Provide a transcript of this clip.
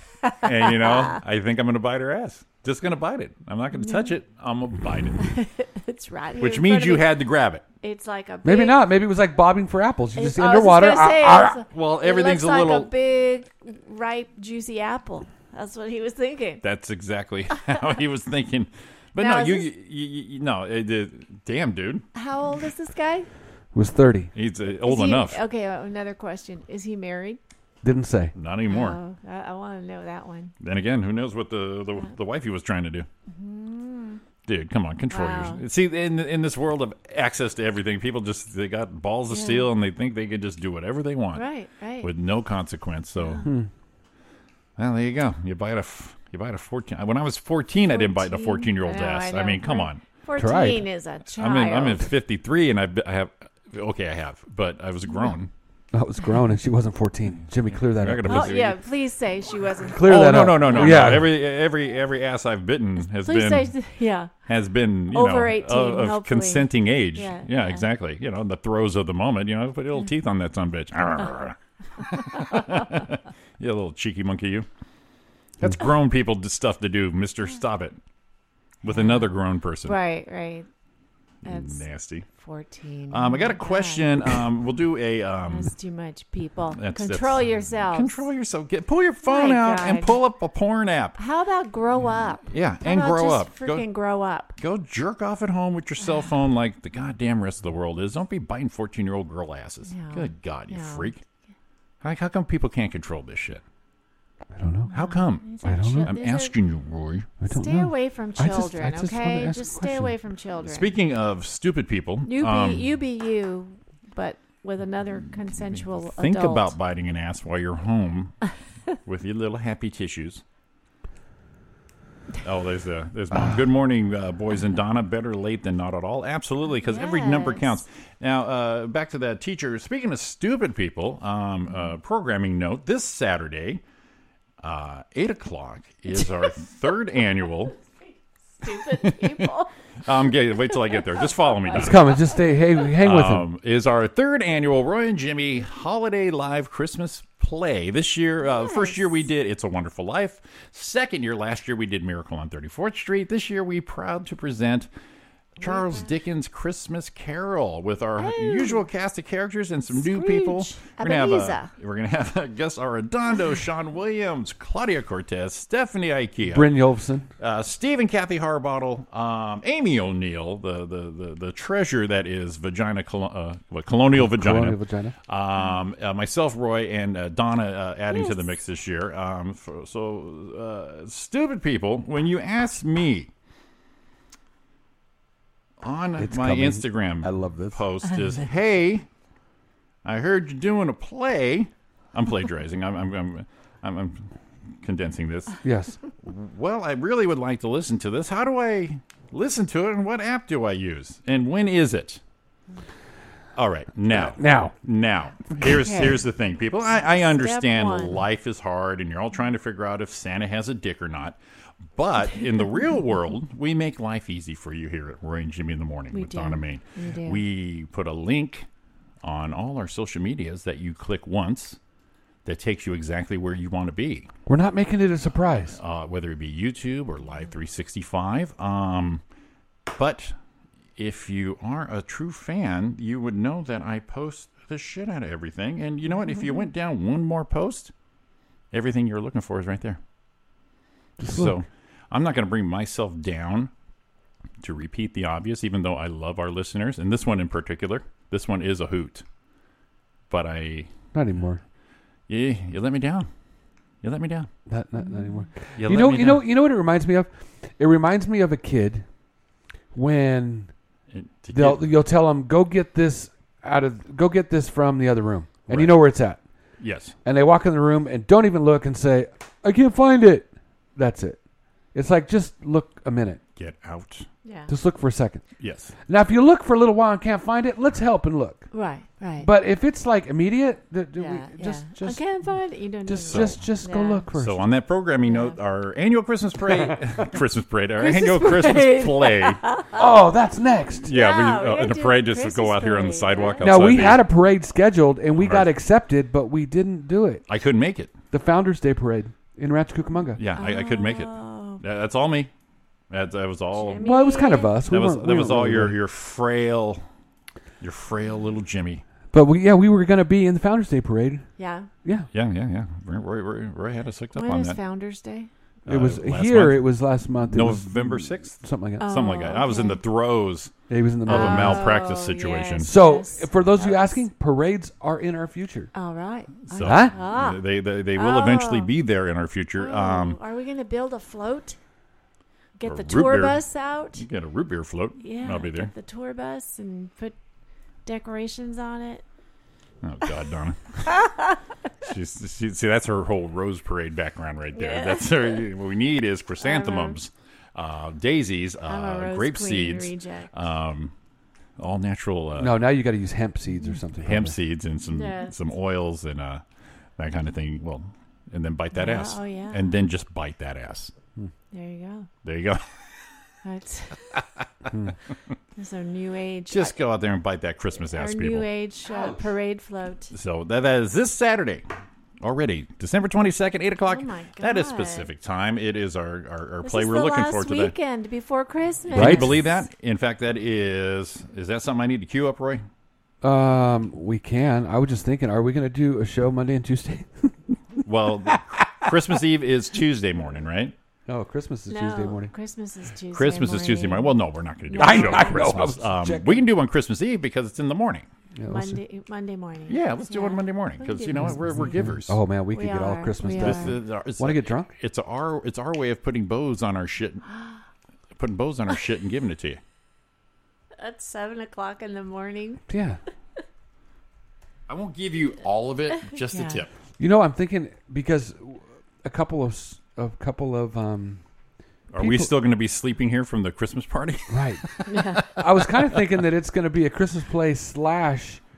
and, you know, I think I'm going to bite her ass. Just going to bite it. I'm not going to touch it. I'm going to bite it, it's right here. which in front means of you me. had to grab it. It's like a Maybe big- not. Maybe it was like bobbing for apples. You it's- just I was underwater. gonna ah, say, ah, it's- Well, everything's a it looks little. like a big, ripe, juicy apple. That's what he was thinking. That's exactly how he was thinking. But Now, no, is you, this- you, you, you, no, it, it, damn, dude. How old is this guy? Is was 30. He's uh, old he- enough. Okay, uh, another question: Is he married? Didn't say. Not anymore. Oh, I, I want to know that one. Then again, who knows what the the, the wife he was trying to do? Dude, come on, control Mm-hmm. Wow. yours. See, in in this world of access to everything, people just they got balls of steel and they think they can just do whatever they want Right, right. with no consequence. So, Hmm. well, there you go. You bite a f- you bite a fourteen. When I was fourteen, I didn't bite a 14. fourteen year old's Oh, I know, ass. I I, mean, know. come Four- on. 14 Tried. is a child. I'm in I'm in fifty three, and I've been- I have okay, I have, but I was grown. I was grown and she wasn't 14. Jimmy, clear that I up. gotta Oh miss- yeah, please say she wasn't. Clear oh that no, up. no no no Yeah. no! Every every every ass I've bitten has Please been say yeah. has been you Over know, 18, of, of hopefully. consenting age. Yeah, Yeah, yeah. exactly. You know, the throes of the moment. You know, put your little teeth on that son bitch. you little cheeky monkey, you. That's grown people d- stuff to do, Mister. Stop it with another grown person. Right, right. That's Nasty. fourteen. Um, I got Oh a my God. question. Um, we'll do a um, That's too much, people. that's- that's- Control yourself. Control yourself. Get pull your phone My out and God. pull up a porn app. How about grow up? Yeah, How and about grow just up. Go- Freaking grow up. Go jerk off at home with your cell phone like the goddamn rest of the world is. Don't be biting 14 year old girl asses. No. Good God, you No. freak. Like, how come people can't control this shit? I don't know. How come? I don't know. I'm asking you, Roy. I don't Stay know. away from I just- I children, just wanted to okay? ask a Just stay question. away from children. Speaking of stupid people, you be um, Mm, you be you, but with another consensual think adult. about biting an ass while you're home with your little happy tissues. Oh, there's the there's mom. Good morning, uh, boys and Donna. Better late than not at all. Absolutely, because every number Yes. counts. Now, uh, back to that teacher. Speaking of stupid people, um, uh, programming note: this Saturday, uh, eight o'clock is our third annual. stupid people. Um, get, wait till I get there. Just follow me. Donna. It's coming. Just stay. Hey, hang with him. Um, is our third annual Roy and Jimmy Holiday Live Christmas Play. This year, uh, first year we did It's a Wonderful Life. Second year, last year we did Miracle on 34th Street. This year we proud to present Charles Dickens Christmas Carol with our usual cast of characters and some new people. Scrooge. We're gonna have Ebenezer. a, we're gonna have Gus Arredondo, Sean Williams, Claudia Cortez, Stephanie Ikea, Bryn Yolfson. uh, Steve and Kathy Harbottle, um, Amy O'Neill, the, the, the, the treasure that is vagina, colo- uh, what, colonial vagina, Colonial vagina. Um, uh, myself, Roy, and uh, Donna uh, adding to the mix this year. Um, for, so, uh, stupid people, when you ask me on It's my coming. Instagram, I love this. post is, "Hey, I heard you doing a play." I'm plagiarizing. I'm I'm I'm, I'm, I'm condensing this. Yes. Well, I really would like to listen to this. How do I listen to it, and what app do I use, and when is it? All right, now, Now. now, here's here's the thing, people. I, I one. understand life is hard, and you're all trying to figure out if Santa has a dick or not. But in the real world, we make life easy for you here at Roy and Jimmy in the Morning with do. Donna Main. We do. we put a link on all our social medias that you click once that takes you exactly where you want to be We're not making it a surprise. uh, whether it be YouTube or Live 365. Um, but if you are a true fan, you would know that I post the shit out of everything. And you know what? If you went down one more post, everything you're looking for is right there. So I'm not going to bring myself down to repeat the obvious, even though I love our listeners. And this one in particular, this one is a hoot. But I, Not anymore. yeah, you let me down. You let me down. Not, not, not anymore. You You, let know, me you know, down. you know what it reminds me of? It reminds me of a kid when Uh, to they'll get- you'll tell them go get this out of go get this from the other room, and you know where it's at. Yes. And they walk in the room and don't even look and say, "I can't find it." That's it. It's like just look a minute. Get out. Yeah. Just look for a second. Yes. Now, if you look for a little while and can't find it, let's help and look. Right, right. But if it's like immediate, th- do yeah, we just yeah. just I can't find it. You don't just need just it. just go Yeah. look first. So uh, on that programming note, our annual Christmas parade, Christmas parade, our Christmas annual parade. Christmas play. yeah, oh, that's next. Wow, we, we uh, gotta the do parade the just to Christmas go out here on the parade, sidewalk. right? Now outside we the- had a parade scheduled and we got Right. accepted, but we didn't do it. I couldn't make it. The Founders Day parade in Rancho Cucamonga. Yeah, I, I couldn't make it. That- That's all me. That, that was all. Oh. Jimmy. Well, it was kind of us. We That was weren't- that we was weren't all really your there. your frail, your frail little Jimmy. But we yeah we were gonna be in the Founders Day parade. Yeah. Yeah, Yeah, yeah, yeah. Roy, Roy, Roy, Roy had us hooked up When on is that. Founders Day? it Uh, was last here. month. It was last month. It was November sixth, something like that. something like that. I was in the throes Yeah, he was in the of middle. a Oh, malpractice situation. yes. So Yes. for those of you Yes. asking, parades are in our future. All right. So Huh? Ah. they, they they will Oh. eventually be there in our future. Oh, Um, are we going to build a float? Get the root tour beer. bus out? you get a root beer float. Yeah. I'll be there. Get the tour bus and put decorations on it. Oh God, Donna. She's she, see that's her whole rose parade background right there. That's her. What we need is chrysanthemums, uh, daisies, I'm a uh, rose grape queen seeds, Reject. um, all natural uh, No, now you got to use hemp seeds or something. hemp seeds, and some Yes. some oils and uh, that kind of thing. Well, and then bite that Yeah, ass. oh, yeah. And then just bite that ass. there you go. There you go. That's There's our new age. Hmm. just go out there and bite that Christmas our ass, new people. age uh, parade float. So that, that is this Saturday already, December 22nd, 8 o'clock. Oh my That is God. Pacific time. It is our, our, our This play is we're the looking last forward to. that. weekend before Christmas. Can you Right? believe that? In fact, that is, is that something I need to queue up, Roy? Um, we can. I was just thinking, are we going to do a show Monday and Tuesday? Well, Christmas Eve is Tuesday morning, right? no, Christmas is No, Tuesday morning. Christmas is Tuesday. Christmas morning. is Tuesday morning. Well, no, we're not going to do No. a show I on know, I Christmas. was um, checking. we can do one Christmas Eve because it's in the morning. Yeah, we'll see. Monday, Monday morning. Yeah, let's do one Yeah. Oh, Monday morning We can because do you know what? We're, Christmas we're Eve. givers. Oh man, we, We could get all are. Christmas We stuff. are. This is our- it's Wanna a- get drunk? It's our it's our way of putting bows on our shit, putting bows on our shit and giving it to you. At seven o'clock in the morning. Yeah. I won't give you all of it, just Yeah. the tip. You know, I'm thinking because a couple of s- a couple of um Are we People- still going to be sleeping here from the Christmas party? right. I was kind of thinking that it's going to be a Christmas play slash